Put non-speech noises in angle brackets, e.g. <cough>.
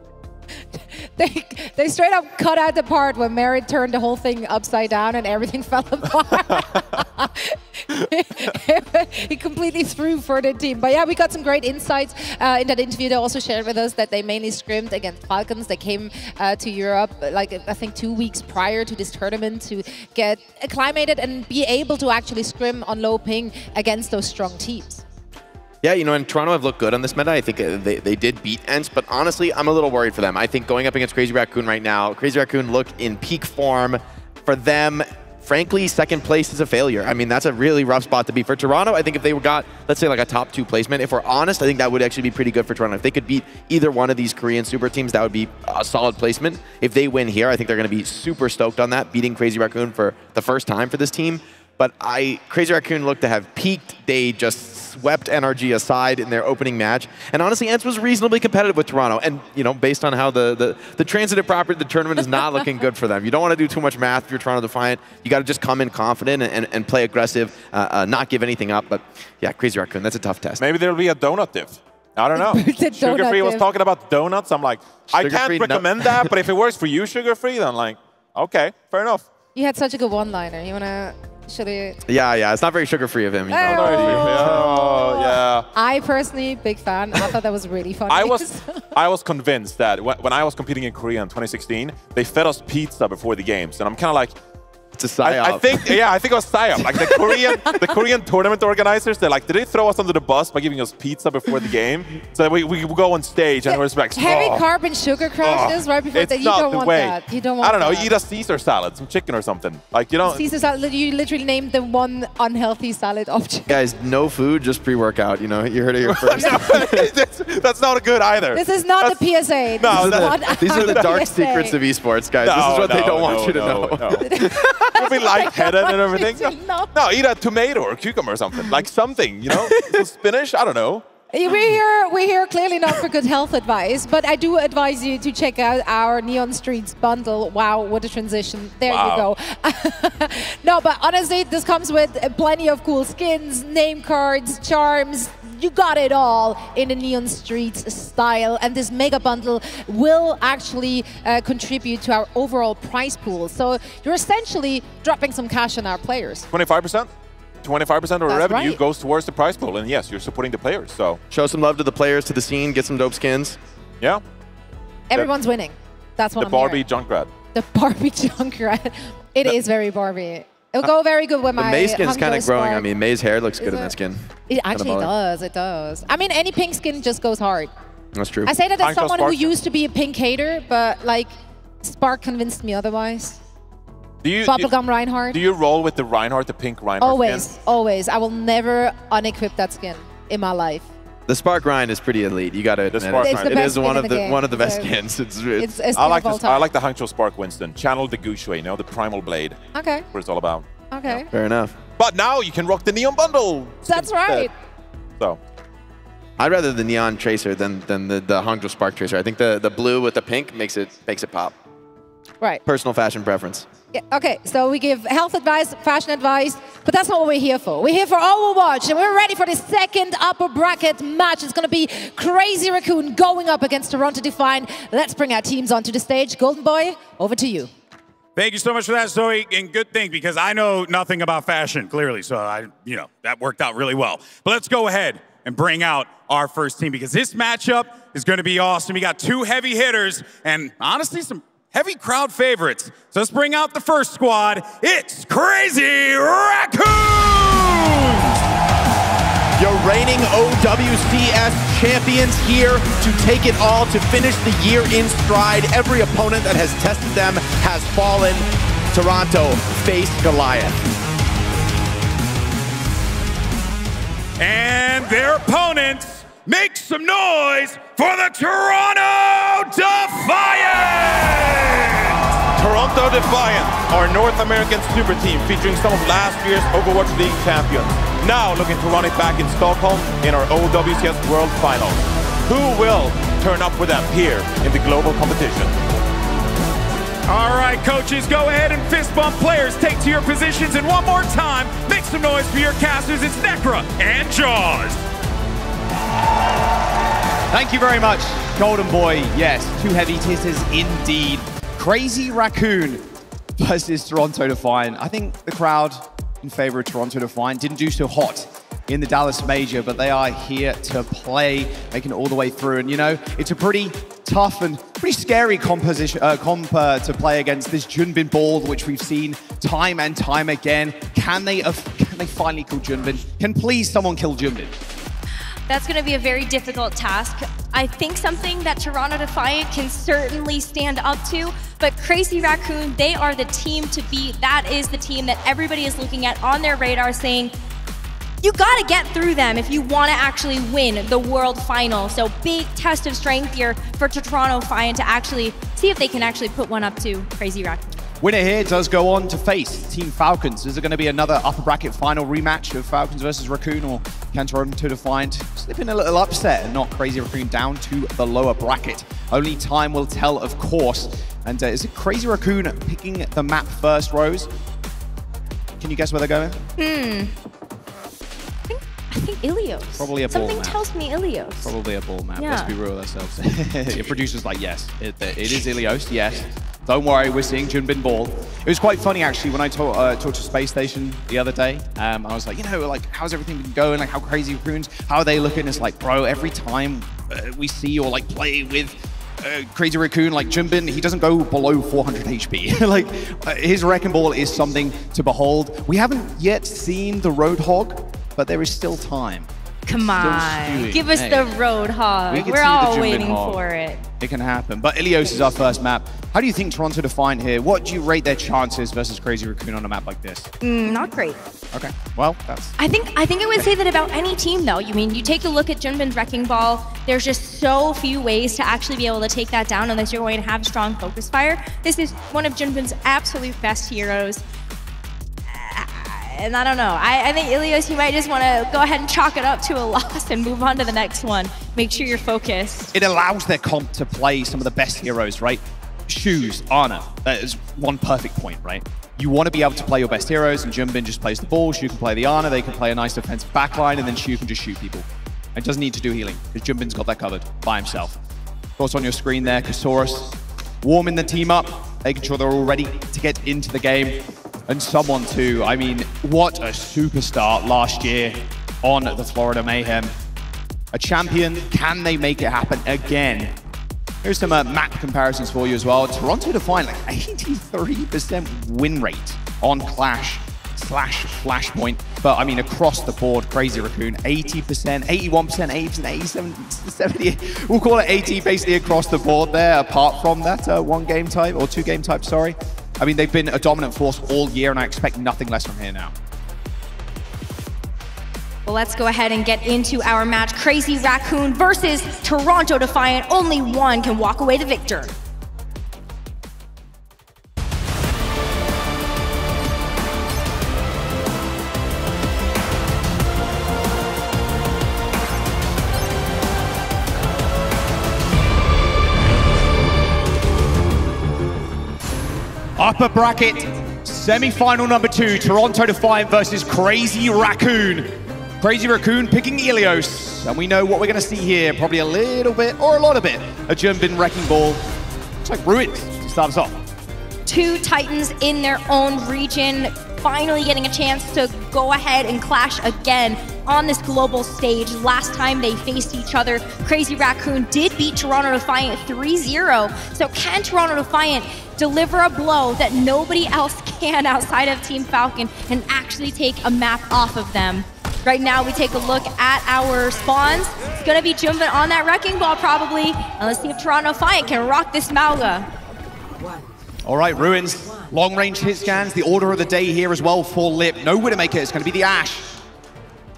They, they straight up cut out the part where Merritt turned the whole thing upside down and everything <laughs> fell apart. <laughs> he completely threw for the team. But yeah, we got some great insights uh, in that interview. They also shared with us that they mainly scrimmed against Falcons. They came uh, to Europe, like I think two weeks prior to this tournament to get acclimated and be able to actually scrim on low ping against those strong teams. Yeah, you know, and Toronto have looked good on this meta. I think uh, they, they did beat ENCE, but honestly, I'm a little worried for them. I think going up against Crazy Raccoon right now, Crazy Raccoon look in peak form. For them, frankly, second place is a failure. I mean, that's a really rough spot to be. For Toronto, I think if they got, let's say, like a top two placement, if we're honest, I think that would actually be pretty good for Toronto. If they could beat either one of these Korean super teams, that would be a solid placement. If they win here, I think they're going to be super stoked on that, beating Crazy Raccoon for the first time for this team. But I, Crazy Raccoon looked to have peaked. They just swept NRG aside in their opening match. And honestly, ENCE was reasonably competitive with Toronto. And, you know, based on how the, the, the transitive property of the tournament is not looking good for them. You don't want to do too much math if you're Toronto Defiant. You got to just come in confident and, and, and play aggressive, uh, uh, not give anything up. But yeah, Crazy Raccoon, that's a tough test. Maybe there'll be a donut diff. I don't know. <laughs> The Sugar Free was talking about donuts. I'm like, I Sugar-free can't no- recommend that, but if it works for you, Sugar Free, then like, okay, fair enough. You had such a good one-liner. You wanna show the Yeah, yeah, it's not very sugar-free of him. You oh. know? Oh, yeah. I personally, big fan. I thought that was really funny. I was <laughs> I was convinced that when, when I was competing in Korea in 2016, they fed us pizza before the games, and I'm kind of like, It's a psyop. I, I think, yeah, I think it was psyop. Like the Korean, <laughs> the Korean tournament organizers, they're like, did they throw us under the bus by giving us pizza before the game? So we, we go on stage and we're like, Heavy "Oh, carb and sugar crashes oh, right before it's that. You not don't the want way." that. You don't want I don't know. that. Eat a Caesar salad, some chicken or something. Like you don't. Caesar salad. You literally named the one unhealthy salad option. <laughs> Guys, no food, just pre-workout. You know, you heard it here <laughs> first. that's, that's not good either. This is not the PSA. No, This is no. not These are the dark PSA. secrets of esports, guys. this is what they don't want no, you to no, know. No. You'll be lightheaded and <laughs> everything. know. No, eat a tomato or cucumber or something. Like something, you know? <laughs> Spinach? I don't know. We're here, we're here clearly not for good health advice, but I do advise you to check out our Neon Streets bundle. Wow, what a transition. There you go. <laughs> no, but honestly, this comes with plenty of cool skins, name cards, charms. You got it all in the Neon Streets style. And this mega bundle will actually uh, contribute to our overall prize pool. So you're essentially dropping some cash on our players. 25%? 25% of That's revenue right. goes towards the prize pool. And yes, you're supporting the players. So, Show some love to the players, to the scene, get some dope skins. yeah. Everyone's winning. That's what The I'm Barbie hearing. Junkrat. The Barbie <laughs> Junkrat. It is very Barbie. It'll go very good with The my May skin's Hunger kind of growing Spark. on me. May's hair looks good Is in it? that skin. It actually baller. does. It does. I mean, any pink skin just goes hard. That's true. I say that as Hangzhou someone who used to be a pink hater, but like Spark convinced me otherwise. Do you, Bubblegum Reinhardt. do you roll with the Reinhardt, the pink Reinhardt always, skin? always. I will never unequip that skin in my life. The Spark Grind is pretty elite. You got to admit Spark it. It's the It best one in of the the game, one of the best so skins. It's, It's, it's, it's I like of all this. I like the Hangzhou Spark Winston. Channel the Guxue, you know, the Primal Blade. Okay, What it's all about. okay. fair enough. But now you can rock the Neon Bundle. That's right. So, I'd rather the neon tracer than than the, the Hangzhou Spark tracer. I think the, the blue with the pink makes it makes it pop. Right. Personal fashion preference. Yeah, okay, so we give health advice, fashion advice, but that's not what we're here for. We're here for Overwatch, and we're ready for the second upper bracket match. It's going to be Crazy Raccoon going up against Toronto Defiant. Let's bring our teams onto the stage. Golden Boy, over to you. Thank you so much for that, Zoe. And good thing because I know nothing about fashion, clearly. So I, you know, that worked out really well. But let's go ahead and bring out our first team because this matchup is going to be awesome. We got two heavy hitters and honestly some heavy crowd favorites. So let's bring out the first squad. It's Crazy Raccoon! Your reigning OWCS champions here to take it all to finish the year in stride. Every opponent that has tested them has fallen. Toronto face Goliath. And their opponents make some noise for the Toronto Defiant! Toronto Defiant, our North American super team featuring some of last year's Overwatch League champions. Now looking to run it back in Stockholm in our OWCS World Finals. Who will turn up for them here in the global competition? All right, coaches, go ahead and fist bump players. Take to your positions, and one more time, make some noise for your casters. It's Necra and Jaws. Thank you very much, Golden Boy. Yes, two heavy hitters indeed. Crazy Raccoon versus Toronto Defiant. I think the crowd in favor of Toronto Defiant didn't do so hot in the Dallas Major, but they are here to play, making it all the way through. And you know, it's a pretty tough and pretty scary composition, uh, comp uh, to play against this Junbin ball, which we've seen time and time again. Can they, uh, can they finally kill Junbin? Can please someone kill Junbin? That's going to be a very difficult task. I think something that Toronto Defiant can certainly stand up to, but Crazy Raccoon, they are the team to beat. That is the team that everybody is looking at on their radar saying, you got to get through them if you want to actually win the world final. So big test of strength here for Toronto Defiant to actually see if they can actually put one up to Crazy Raccoon. Winner here does go on to face Team Falcons. Is it going to be another upper bracket final rematch of Falcons versus Raccoon, or can Toronto Defiant slip in a little upset and knock Crazy Raccoon down to the lower bracket? Only time will tell, of course. And uh, is it Crazy Raccoon picking the map first, Rose? Can you guess where they're going? Hmm. I think, Ilios. Probably a ball Something map. tells me Ilios. Probably a ball map. Yeah. Let's be real with ourselves. <laughs> Your producer's like, yes, it, it is <laughs> Ilios, yes. Don't worry, we're seeing Junbin Ball. It was quite funny actually when I talk, uh, talked to Spacestation the other day. Um, I was like, you know, like how's everything been going? Like how crazy raccoons? How are they looking? It's like, bro, every time uh, we see or like play with uh, Crazy Raccoon, like Junbin, he doesn't go below 400 HP. <laughs> like uh, his Wrecking Ball is something to behold. We haven't yet seen the Roadhog, but there is still time. Come on, give us Hey. the Roadhog. We We're all waiting Hog. for it. It can happen. But Ilios is our first map. How do you think Toronto Defiant here? What do you rate their chances versus Crazy Raccoon on a map like this? Mm, not great. Okay. Well, that's I think I think I would say that about any team though. You mean you take a look at Junbin's wrecking ball. There's just so few ways to actually be able to take that down unless you're going to have strong focus fire. This is one of Junbin's absolute best heroes. And I don't know. I, I think Ilios, you might just want to go ahead and chalk it up to a <laughs> loss and move on to the next one. Make sure you're focused. it allows their comp to play some of the best heroes, right? Shu's, Ana, that is one perfect point, right? You want to be able to play your best heroes, and Junbin just plays the ball, Shu can play the Ana, they can play a nice defensive backline, and then Shu can just shoot people. It doesn't need to do healing, because Junbin's got that covered by himself. Of course, on your screen there, Kasaurus warming the team up, making sure they're all ready to get into the game. And someone too, I mean, what a superstar last year on the Florida Mayhem. A champion, can they make it happen again? Here's some uh, map comparisons for you as well. Toronto Defiant, like 83% win rate on Clash slash Flashpoint. But I mean, across the board, Crazy Raccoon, 80%, 81%, 80%, 87%, 70. We'll call it 80 basically across the board there, apart from that uh, one game type, or two game type, sorry. I mean, they've been a dominant force all year, and I expect nothing less from here now. Well, let's go ahead and get into our match. Crazy Raccoon versus Toronto Defiant. Only one can walk away the victor. Upper bracket, semi-final number two, Toronto Defiant versus Crazy Raccoon. Crazy Raccoon picking Ilios, and we know what we're going to see here. Probably a little bit, or a lot of it, a Junbin Wrecking Ball. It's like Ruins to start us off. two Titans in their own region, finally getting a chance to go ahead and clash again on this global stage. Last time they faced each other, Crazy Raccoon did beat Toronto Defiant 3-0. So can Toronto Defiant deliver a blow that nobody else <laughs> can outside of Team Falcon and actually take a map off of them? Right now, we take a look at our spawns. It's gonna be Junbin on that wrecking ball probably. And let's see if Toronto Defiant can rock this Mauga. All right, Ruins, long-range hit scans, the order of the day here as well for Lip. No Widowmaker, it's going to be the Ash.